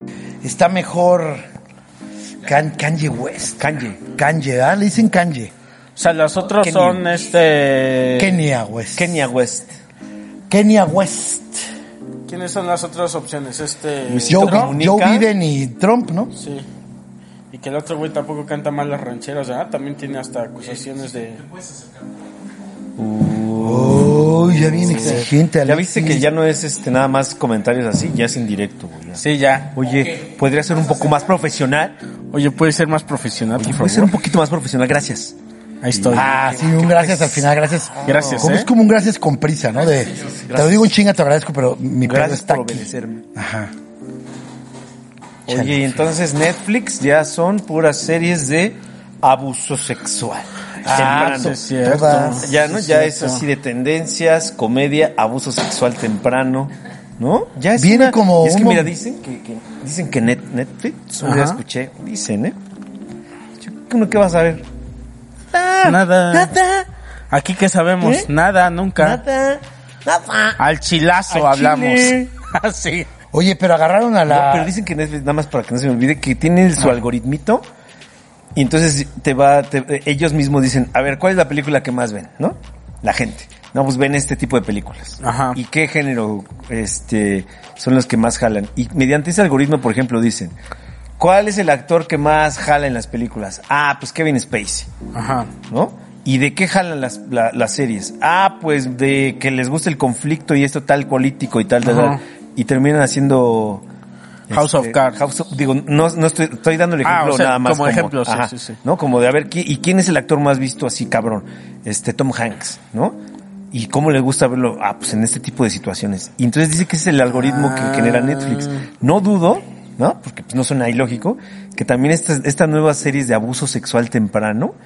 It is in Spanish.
Está mejor Kan- Kanye West. Kanye. Kanye, ¿ah? Le dicen Kanye. O sea, los otros Kenia. son Eh, Eh, este. Kenya West. Kenia West. Kenya West. ¿Quiénes son las otras opciones? Este. Joe, Luisito Comunica. Joe Biden y Trump, ¿no? Sí. Y que el otro güey tampoco canta mal las rancheras, ¿verdad? También tiene hasta acusaciones de. Oh, ya bien exigente. Ya Alexis. viste que ya no es este nada más comentarios así, ya es indirecto, güey. ya. Sí, ya. Oye, ¿podría ser un poco más profesional? Oye, puede ser más profesional, por Puede ser favor. un poquito más profesional, gracias. Ahí estoy. Ah, sí, un gracias al final, gracias. Ah, Gracias, Como ¿eh? es como un gracias con prisa, ¿no? De, te lo digo un chinga, te agradezco, pero mi perro Gracias está por aquí. obedecerme. Ajá. Oye, y entonces Netflix ya son puras series de abuso sexual. Ah, sí, Temprano. es cierto. Todas. Ya, ¿no? Sí, Ya es cierto. así de tendencias, comedia, abuso sexual temprano, ¿no? Ya es Viene una- como y Es que un mira, mom- dicen que, que- dicen que Net- Netflix, un Ajá. día escuché, dicen, ¿eh? Yo- ¿Uno qué vas a ver? Nada. Nada, Aquí que sabemos, ¿Eh? nada, nunca. nada, nada. Al chilazo Al hablamos. chile. Así. Oye, pero agarraron a la. No, pero dicen que Netflix, nada más para que no se me olvide, que tienen su algoritmito y entonces te va, te- ellos mismos dicen, a ver, ¿cuál es la película que más ven? ¿No? La gente. No, pues ven este tipo de películas. Ajá. ¿Y qué género este, son los que más jalan? Y mediante ese algoritmo, por ejemplo, dicen, ¿cuál es el actor que más jala en las películas? Ah, pues Kevin Spacey. Ajá. ¿no? ¿Y de qué jalan las, la- las series? Ah, pues de que les gusta el conflicto y esto tal político y tal, tal, Ajá. tal. Y terminan haciendo... este, House of Cards. House of- digo, no, no estoy, estoy dando el Ah, ejemplo o sea, nada más. como ejemplo, sí, sí, sí. ¿No? Como de, a ver, ¿qui- ¿y quién es el actor más visto así, cabrón? Este, Tom Hanks, ¿no? ¿Y cómo le gusta verlo? Ah, pues en este tipo de situaciones. Y entonces dice que ese es el algoritmo Ah. que genera Netflix. No dudo, ¿no? Porque pues, no suena ilógico, que también estas, estas nuevas series de abuso sexual temprano